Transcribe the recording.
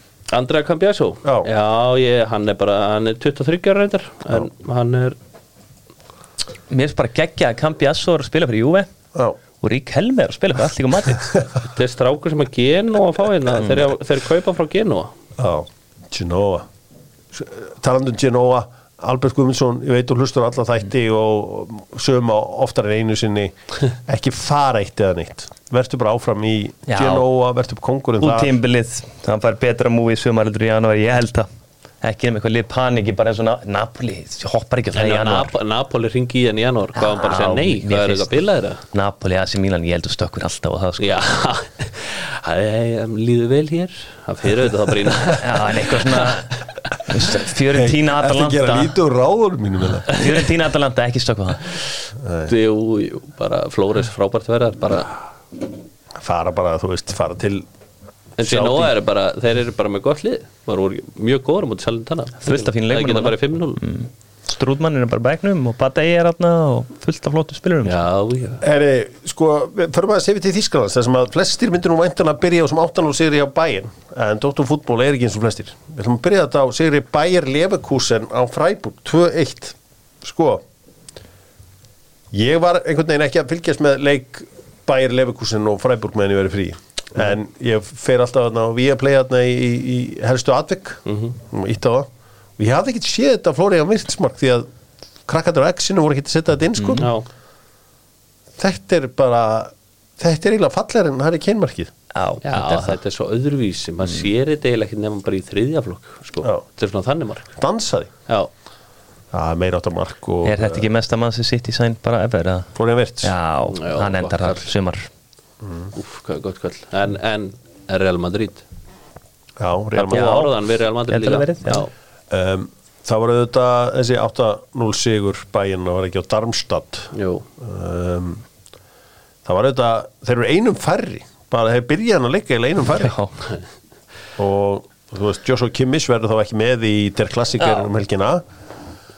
Andrea Cambiasso Já. ég, hann er bara, hann er 23 ára reyndar en hann er mér finnst bara geggja að Kambi Assor spila fyrir Juve Já, og Rík Helmer að spila fyrir allt líka matið þetta er strákur sem að Genoa fá hérna þeir, þeir kaupa hann frá Genoa já, Genoa Talandum um Genoa Albert Guðmundsson, ég veit og hlustur á alla þætti Mm. og sögum á oftar en einu sinni ekki fara eitt eða neitt verður bara áfram í Já. Genoa verður upp kongurinn út tímbilið hann fær betra múi í sumareldur í janúar ég held það ekki um eitthvað lið paniki bara eins og Na- Napoli hoppar ekki á það í en að janúar Nap Napoli ringi í hann í janúar hvað hann bara að segja Já, nei, hvað mér er finnst- eitthvað bilaðir það Napoli, AC Milan, ég held að stökkur alltaf á það sko. Já, það er- líður vel hér Það fyrir auðvitað það brína já, en eitthvað svona Fjörentína gera Atalanta lítið úr ráður mínum með það Fjörentína Atalanta, ekki stökkur á það Jú, jú, bara Flóres frábært verðar bara, fara bara, þú veist, fara til En Genoa eru bara, þeir eru bara með gott lið Var voru mjög góður mútið Salentana Fullt af fínum leikmönnum Það geta þarna. bara 5-0 Mm. Strúdmann er bara á bæknum og Badei er aðna og fullt af flottum spilurum Já, já Heri, sko, við förum að sefi til Þískalands þar sem að flestir myndir nú væntanlega byrja á sem 8-0 sigri á bæin en Dóttur fútból er ekki eins og flestir Við ætlum að byrja þetta á sigri bæjar Leverkusen á Freiburg 2-1 Sko Ég var einhvern veginn ekki að fylgjast með leik bæjar Leverkusen og Freiburg meðan ég verið frí en ég fer alltaf þarna og við að playa þarna í, í, í helstu atvik mm -hmm. á það og ég hafði ekkert séð þetta Flóriða Mirtsmark því að krakkandur á X-inu voru ekki að setja þetta inn sko Já, þetta er bara þetta er eiginlega fallegar en það er kynmarkið Já, Já, þetta, er svo öðruvísi, maður sér þetta eiginlega ekki nefnum bara í þriðja flokk, sko. Mm. Já. Þetta er svona þannig mark. dansaði, Já, það er meira áttar mark og eh, Er þetta ekki mesta mann sem sitt í sæn bara efer? eða? Florian Virts Já, Já, hann endar gott þar kall. sumar úf, hvað er gott kvöld. En, en Real Madrid, Já, Real það búið Madrid. áraðan við Real Ég Madrid held að líka. verið, já. um, það var auðvitað þessi 8-0 sigur bæinn það var ekki á Darmstadt jú, um, það var auðvitað þeir eru einum færri bara þeir byrja hann að leika eða einum færri Já, og þú veist, Joshua Kimmich verður þá ekki með í Der Klassiker Já. um helgina